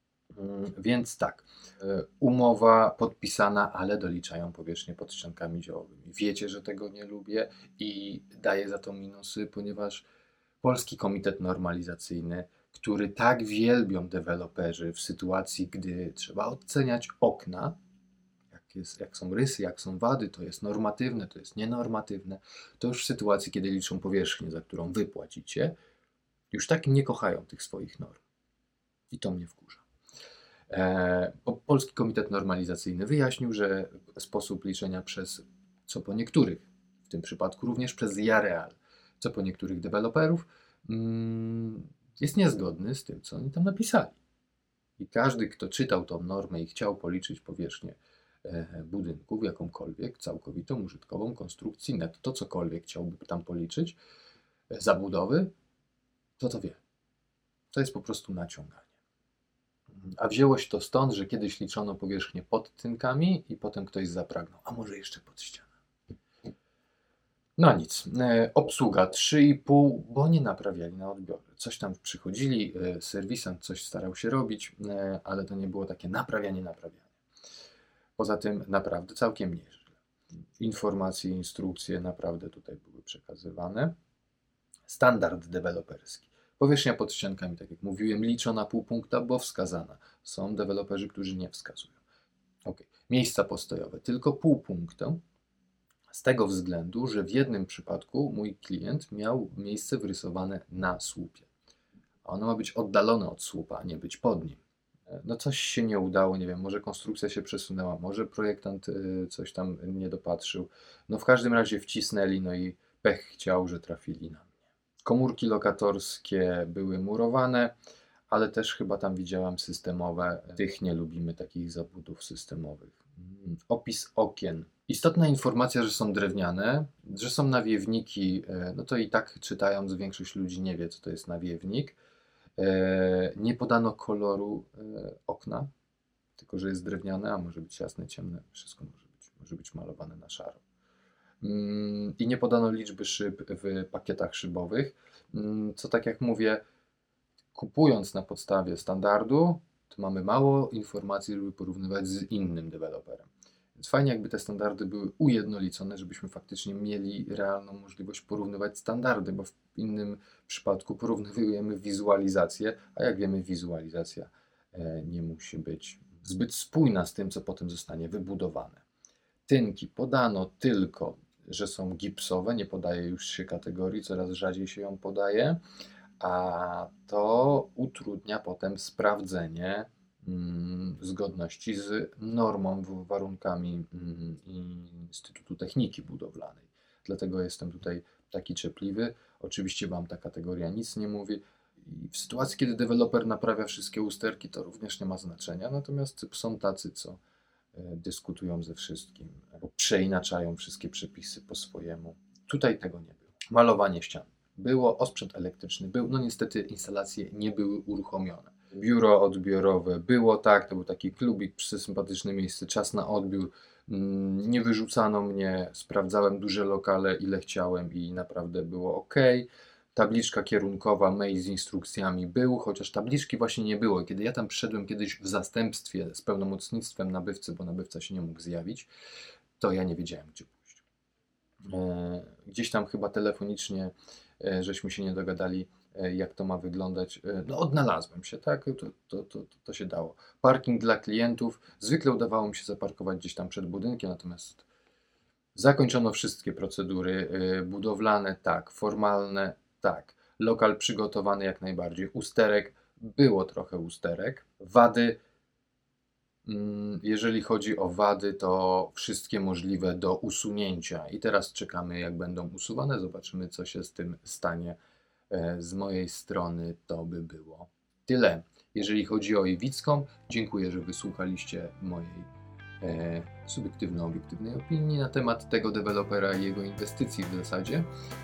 Mm, Więc tak, e, umowa podpisana, ale doliczają powierzchnię pod ściankami działowymi. Wiecie, że tego nie lubię i daję za to minusy, ponieważ Polski Komitet Normalizacyjny, który tak wielbią deweloperzy w sytuacji, gdy trzeba oceniać okna, jak, jest, jak są rysy, jak są wady, to jest normatywne, to jest nienormatywne, to już w sytuacji, kiedy liczą powierzchnię, za którą wy płacicie, już tak nie kochają tych swoich norm. I to mnie wkurza. E, Polski Komitet Normalizacyjny wyjaśnił, że sposób liczenia przez, co po niektórych, w tym przypadku również przez Jareal, co po niektórych deweloperów, mm, jest niezgodny z tym, co oni tam napisali. I każdy, kto czytał tą normę i chciał policzyć powierzchnię e, budynków, jakąkolwiek, całkowitą, użytkową, konstrukcji, netto, cokolwiek chciałby tam policzyć, e, zabudowy, to to wie. To jest po prostu naciąganie. A wzięło się to stąd, że kiedyś liczono powierzchnię pod tynkami i potem ktoś zapragnął, a może jeszcze pod ścianę. No nic, e, obsługa 3,5, bo nie naprawiali na odbiorze. Coś tam przychodzili, e, serwisant coś starał się robić, e, ale to nie było takie naprawianie, naprawianie. Poza tym naprawdę całkiem nieźle. Informacje, instrukcje naprawdę tutaj były przekazywane. Standard deweloperski. Powierzchnia pod ściankami, tak jak mówiłem, liczona pół punkta, bo wskazana. Są deweloperzy, którzy nie wskazują. Ok. Miejsca postojowe, tylko pół punkta. Z tego względu, że w jednym przypadku mój klient miał miejsce wyrysowane na słupie. Ono ma być oddalone od słupa, a nie być pod nim. No coś się nie udało, nie wiem, może konstrukcja się przesunęła, może projektant y, coś tam nie dopatrzył. No w każdym razie wcisnęli, no i pech chciał, że trafili na. Komórki lokatorskie były murowane, ale też chyba tam widziałem systemowe. Tych nie lubimy, takich zabudów systemowych. Mm, Opis okien. Istotna informacja, że są drewniane, że są nawiewniki, e, no to i tak czytając większość ludzi nie wie, co to jest nawiewnik. E, Nie podano koloru e, okna, tylko że jest drewniane, a może być jasne, ciemne, wszystko może być, może być malowane na szaro. Mm, I nie podano liczby szyb w pakietach szybowych, mm, co tak jak mówię, kupując na podstawie standardu, to mamy mało informacji, żeby porównywać z innym deweloperem. Więc fajnie, jakby te standardy były ujednolicone, żebyśmy faktycznie mieli realną możliwość porównywać standardy, bo w innym przypadku porównujemy wizualizację, a jak wiemy, wizualizacja e, nie musi być zbyt spójna z tym, co potem zostanie wybudowane. Tynki podano tylko, że są gipsowe, nie podaje już się kategorii, coraz rzadziej się ją podaje, a to utrudnia potem sprawdzenie mm, zgodności z normą, warunkami mm, Instytutu Techniki Budowlanej. Dlatego jestem tutaj taki czepliwy. Oczywiście Wam ta kategoria nic nie mówi. I w sytuacji, kiedy deweloper naprawia wszystkie usterki, to również nie ma znaczenia. Natomiast są tacy, co dyskutują ze wszystkim, albo przeinaczają wszystkie przepisy po swojemu. Tutaj tego nie było. Malowanie ścian było, osprzęt elektryczny był, no niestety instalacje nie były uruchomione. Biuro odbiorowe było, tak, to był taki klubik, sympatyczne miejsce, czas na odbiór. Mm, Nie wyrzucano mnie, sprawdzałem duże lokale, ile chciałem i naprawdę było ok. Tabliczka kierunkowa, mail z instrukcjami był, chociaż tabliczki właśnie nie było. Kiedy ja tam przyszedłem kiedyś w zastępstwie z pełnomocnictwem nabywcy, bo nabywca się nie mógł zjawić, to ja nie wiedziałem, gdzie pójść. E, Gdzieś tam chyba telefonicznie, e, żeśmy się nie dogadali, e, jak to ma wyglądać. No, odnalazłem się, tak? To, to, to, to się dało. Parking dla klientów. Zwykle udawało mi się zaparkować gdzieś tam przed budynkiem, natomiast zakończono wszystkie procedury budowlane, tak, formalne, tak. Lokal przygotowany jak najbardziej. Usterek, było trochę usterek. Wady, mm, jeżeli chodzi o wady, to wszystkie możliwe do usunięcia. I teraz czekamy, jak będą usuwane. Zobaczymy, co się z tym stanie. E, Z mojej strony to by było tyle. Jeżeli chodzi o Iwicką, dziękuję, że wysłuchaliście mojej e, subiektywno-obiektywnej opinii na temat tego dewelopera i jego inwestycji w zasadzie.